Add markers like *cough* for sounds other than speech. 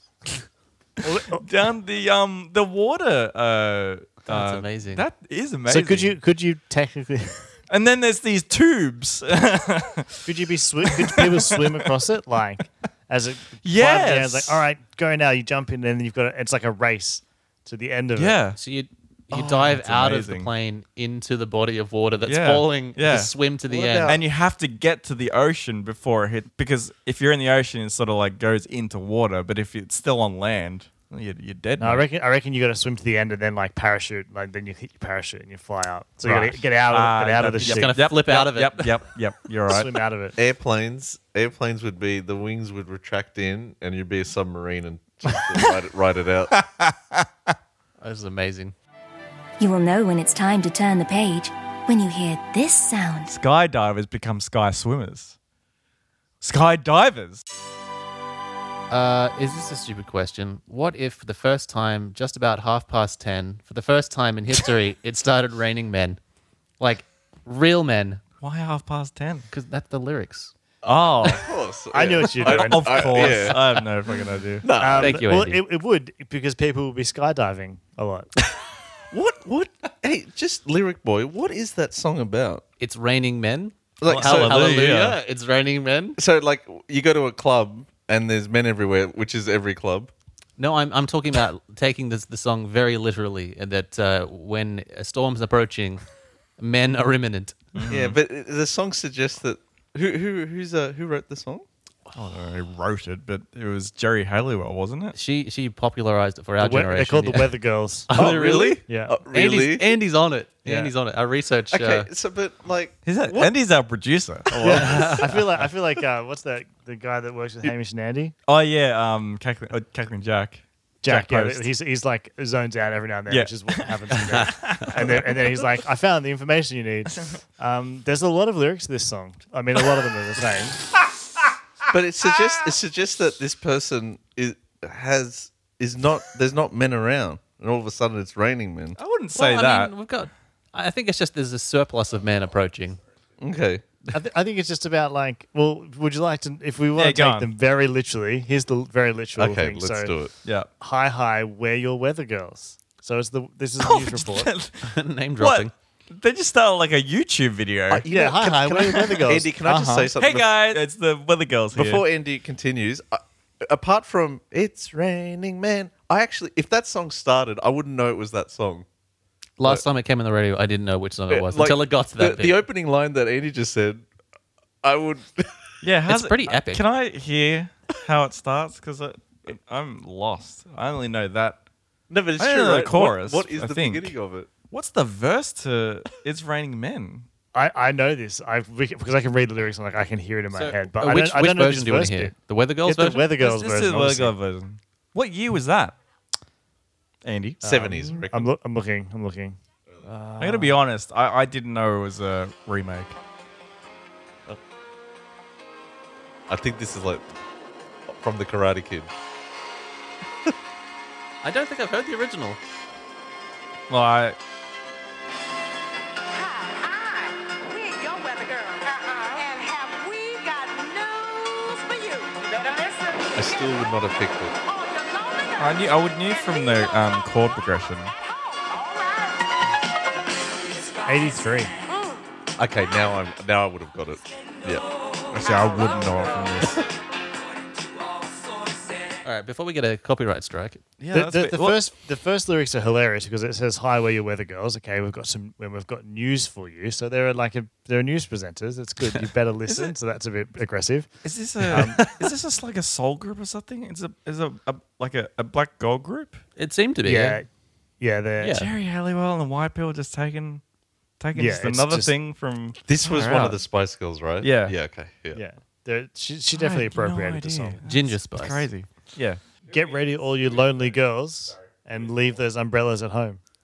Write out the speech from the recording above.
*laughs* down the um the water. Uh, That's uh, amazing. That is amazing. So could you could you technically *laughs* And then there's these tubes. *laughs* could you be swi- could people swim across it like as it climbs down, Yes. it's like all right go now you jump in and then you've got a, it's like a race to the end of it. yeah. So you you dive Oh, that's out of amazing. the plane into the body of water that's Yeah, falling. yeah. Yeah. Just swim to the What end. about- And you have to get to the ocean before it hit because if you're in the ocean, it sort of like goes into water. But if it's still on land, you're, you're dead. No, I mate. reckon I reckon you got to swim to the end and then like parachute like then you hit your parachute and you fly out. So you got Right. to get out of, Ah, get out of the yep, ship, Just *laughs* gonna flip yep, out of it. Yep, yep, yep. You're right. swim out of it. Airplanes. Airplanes would be the wings would retract in, and you'd be a submarine and just *laughs* ride, it, ride it out. *laughs* This is amazing. You will know when it's time to turn the page when you hear this sound. Skydivers become sky swimmers. Skydivers. Uh, is this a stupid question? What if for the first time, just about half past ten, for the first time in *laughs* history, it started raining men, like real men, Why half past ten? because that's the lyrics. Oh, Of course. I yeah. knew what you were I- doing. of I- course. yeah. I have no fucking idea. Um, Thank you, Well, Andy. it, it would because people will be skydiving a lot. What? What? Hey, just lyric boy. What is that song about? It's raining men. Like Well, so, hello. Hallelujah. Hallelujah! It's raining men. so, like you go to a club and there's men everywhere, which is every club. No, I'm I'm talking about taking this the song very literally, and that uh, when a storm's approaching, men are imminent. Yeah, but it- the song suggests that who who who's uh, who wrote the song? I don't know who wrote it, but it was Jerry Halliwell, wasn't it? She she popularized it for our The we- generation. they're called the yeah. Weather Girls. Oh, really? Yeah. Oh, *laughs* really? Andy's, Andy's on it. Yeah. Andy's on it. Our research. okay, Uh, so but like Is that, what- Andy's our producer. *laughs* Oh, well. Yeah. I feel like I feel like uh, what's that? The guy that works with Hamish and Andy, Oh yeah, um, Cackling, uh, Cackling Jack. Jack. yeah, Post. he's he's like zones out every now and then, Yeah. which is what happens. to me. and then and then he's like, I found the information you need. Um, there's a lot of lyrics to this song. I mean, a lot of them are the same. but it suggests it suggests that this person is has is not there's not men around, and all of a sudden it's raining men. I wouldn't say well, I that. mean, we've got. I think it's just there's a surplus of men approaching. Okay, I, th- I think it's just about like, well, would you like to? If we want Yeah, to go take on. them very literally, here's the very literal okay, thing. let's so, do it. *laughs* yeah. Hi, hi, we're your weather girls. So it's the this is *laughs* Oh, the news report. Name dropping. what? They just started like a YouTube video. yeah, hi, hi, we're your weather girls. Andy, can I just Uh-huh. say something? hey bef- guys, it's the Weather Girls here. Before Andy continues, I, apart from "It's Raining Man," I actually, if that song started, I wouldn't know it was that song. Last time it came on the radio, I didn't know which song it was Like, until it got to the, that bit. the opening line that Andy just said. I would. yeah, how's It's pretty uh, epic. Can I hear how it starts? Because I'm lost. I only know that. no, *laughs* but it's I don't true. know the right? What- chorus, what is I the think. beginning of it? What's the verse to "It's Raining Men"? I, I know this. I we can- because I can read the lyrics and like I can hear it in my So, head. uh, But I which, don't, I which don't know version this do you want verse to hear? bit. The Weather Girls It's the version. weather girls This version. is the Weather obviously. Girls version. What year was that, Andy? Seventies. I reckon. I'm, loo- I'm looking. I'm looking. I'm gonna be honest. I, I didn't know it was a remake. I think this is like from the Karate Kid. I don't think I've heard the original. Like, still would not have picked it. I knew I would knew from the um, chord progression. 83. Okay, now I'm now I would have got it. Yeah. Actually, I wouldn't know it from this. All right, before we get a copyright strike, Yeah, the, the, the first the first lyrics are hilarious because it says hi where you weather girls okay we've got some well, we've got news for you so there are like a, there are news presenters it's good you *laughs* better listen so that's a bit aggressive is this *laughs* a Um, is this just like a soul group or something? Is a is a, a like a, a black girl group? it seemed to be. yeah yeah they're Yeah. Jerry Halliwell and the White Pill just taking taking Yeah, just it's another just- thing from This was Far one out. of the Spice Girls, right? Yeah. Yeah. Okay. Yeah. yeah They're- she, she I definitely had no appropriated the idea. song Ginger That's Spice. crazy. Yeah. get ready all you lonely girls and leave those umbrellas at home